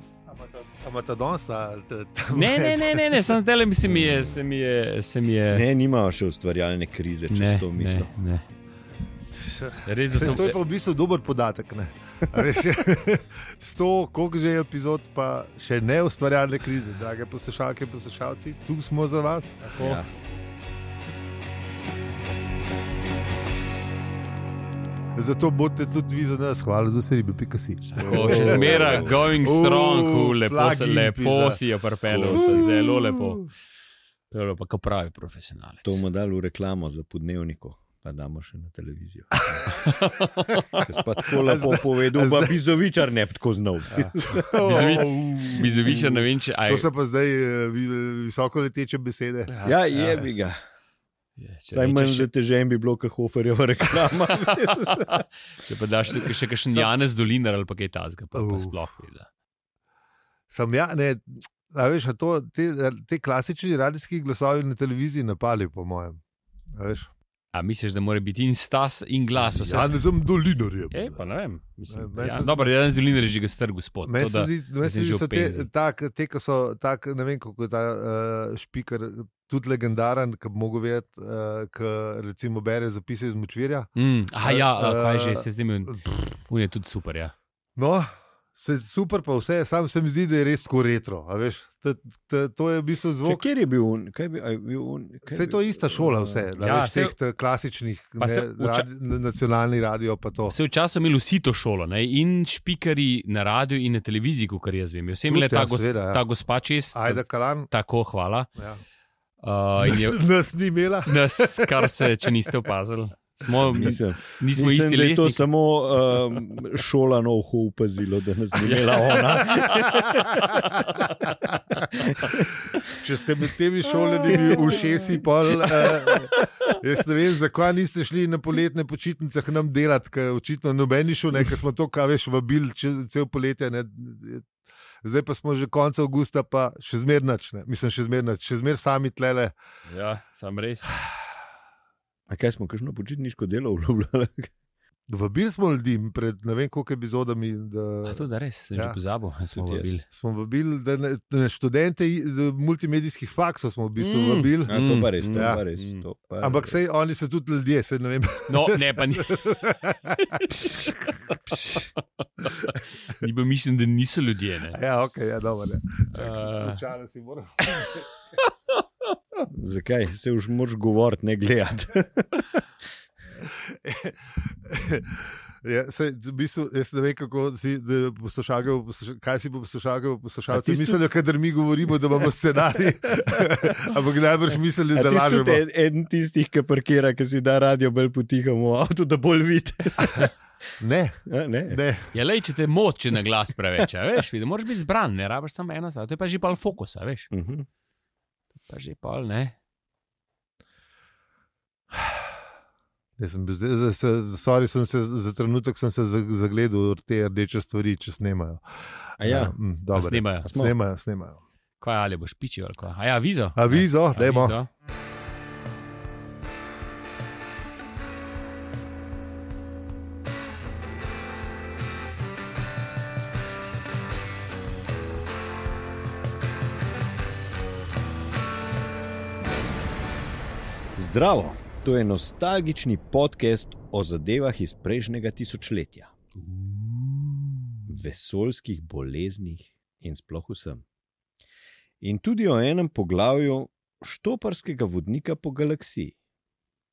ima ta danes ta. ta- ta- Ne, ne, ne, ne, ne sem zdaj le, se mi je, se mi je, se mi je. Ne, nimajo še ustvarjalne krize, če ne, si to misliš. ne. Res, da Saj sem To je pa v bistvu dober podatek. ne. A veš, Sto, koliko že je epizod, pa še ne ustvarjalne krize, drage poslušalke, poslušalci, tu smo za vas. Ja. Zato bodite tudi vi za nas, hvala za vse ribe, pika si. tako, še Ja. zmeraj going strong, Uh, uh, lepo, se, plug in lepo pizda. si je prpelo, sem zelo lepo. To je bilo pa kot pravi profesionalec. To bomo dali v reklamo za podnevniko, pa damo še na televizijo. Jaz pa tako lepo povedal, pa bizovičar ne bi tako znal. Bizoviča, ne vem, če aj, To so pa zdaj eh, vi- visoko leteče besede. Ja, je bi ga. je, če Saj manj rečeš- zatežen bi bilo, kot hoferjeva reklama. Če pa daš nekaj- še kakšen Janez Dolinar ali pa kaj tasga, pa, pa Uf. sploh ne. Sam ja, ne, a veš, a to, te, te klasični radijski glasovi na televiziji napali, po mojem. A veš, A misliš, da mora biti in stas, in glas, vse Ja, ne sem dolinarjem. E, pa ne vem. Mislim, Meni ja, se- dobro, Janez Dolinar je že ga strgal spod. Meni tako se da- zdi, meni se mislim, zdi, že so v te, penzi. tak, te, ki so tak, ne vem, kako je ta uh, špiker, tudi legendaren, ki bi mogel vedeti, uh, ki recimo bere zapise iz močvirja. Mm, a ja, a, kaj že, Eh, se zdaj mi je tudi super. Ja. No, se, super pa vse, sam se mi zdi, da je res tako retro. a veš. T, t, to je v bistvu Če, zvok. kjer je bil on? Kaj bi, a je bil on kaj Vse bi- to je ista šola, vse, Ja, ja, veš, saj- vseh teh klasičnih, Pa ne, se se, vča- radi, nacionalni radio pa to. Se je včasih imel vsi to šolo, ne? in špikari na radiju, in na televiziji, kot jaz vem. Vsem Tudi, le ta, ja, gos, seveda, ja. ta gospa čez, Ajda Kalan, tako hvala. ja. Uh, in je, nas, nas ni imela. nas, kar se, če niste opazili, smo, nismo Mislim, mislim isti da je to leti. samo um, šola na uho upazilo, da nas ni imela ona. Če ste med temi šolanimi v šesi, pol, eh, jaz ne vem, zakaj niste šli na poletne počitnice k nam delati, ker očitno nobeni šel, ne, ker smo to, kaj veš, vabili če- cel poletje. Ne. Zdaj pa smo že konec avgusta, pa še zmernač, ne. mislim, še zmernač, še zmer sami tlele. Ja, sam res. A kaj smo, kakšno počitniško delo obljubljali? Vabili smo ljudi pred ne vem koliko epizodami. A Da, to da res, sem ja. že Ja. pozabil, a smo Tudi jaz. vabili. smo vabili da ne, da ne študente i- da multimedijskih faksov, smo v Mm. bistvu mm. vabili. Ja, to pa res, to Ja. pa res. To pa Ampak res. sej, oni so tudi ljudje, sej ne vem. No, ne, pa ni. ni bil mislim, da niso ljudje. Ne. Ja, ok, ja, dobro. Ja. Eh. Čakaj, Očala si moram. Zakaj se už moraš govoriti, ne gledati? Ja, sej, v bistvu, jaz ne vem, kako si da poslušalke, bo posluša- kaj si bo poslušalke, bo A poslušalci tisto- mislijo, kadar mi govorimo, da imamo scenarij. Ampak najbrž mislijo, da Ti si lažemo. tudi en, eden tistih, ki parkira, ki si da radio bolj potihamo v avtu, da bolj vidi. Ne, A, ne? ne. Ja, lej, če te moče na glas preveč, a veš, da moraš biti zbran, ne rabiš samo eno stvar. To je pa že pol fokus, a veš. Mhm. Pa že pol ne. Jaz sem bil zdaj, za, za, za, sorry, sem se, za trenutek sem se za- zagledal v te rdeče stvari, če snemajo. A ja. mm, Pa dobro. Snemajo. smo? Snemajo, snemajo. Kaj ali boš pičil ali kaj. A ja, vizo. Avizo, dajmo. Avizo. Zdravo, to je nostalgični podcast o zadevah iz prejšnjega tisočletja, vesoljskih boleznih in sploh vsem. In tudi o enem poglavju štoparskega vodnika po galaksiji.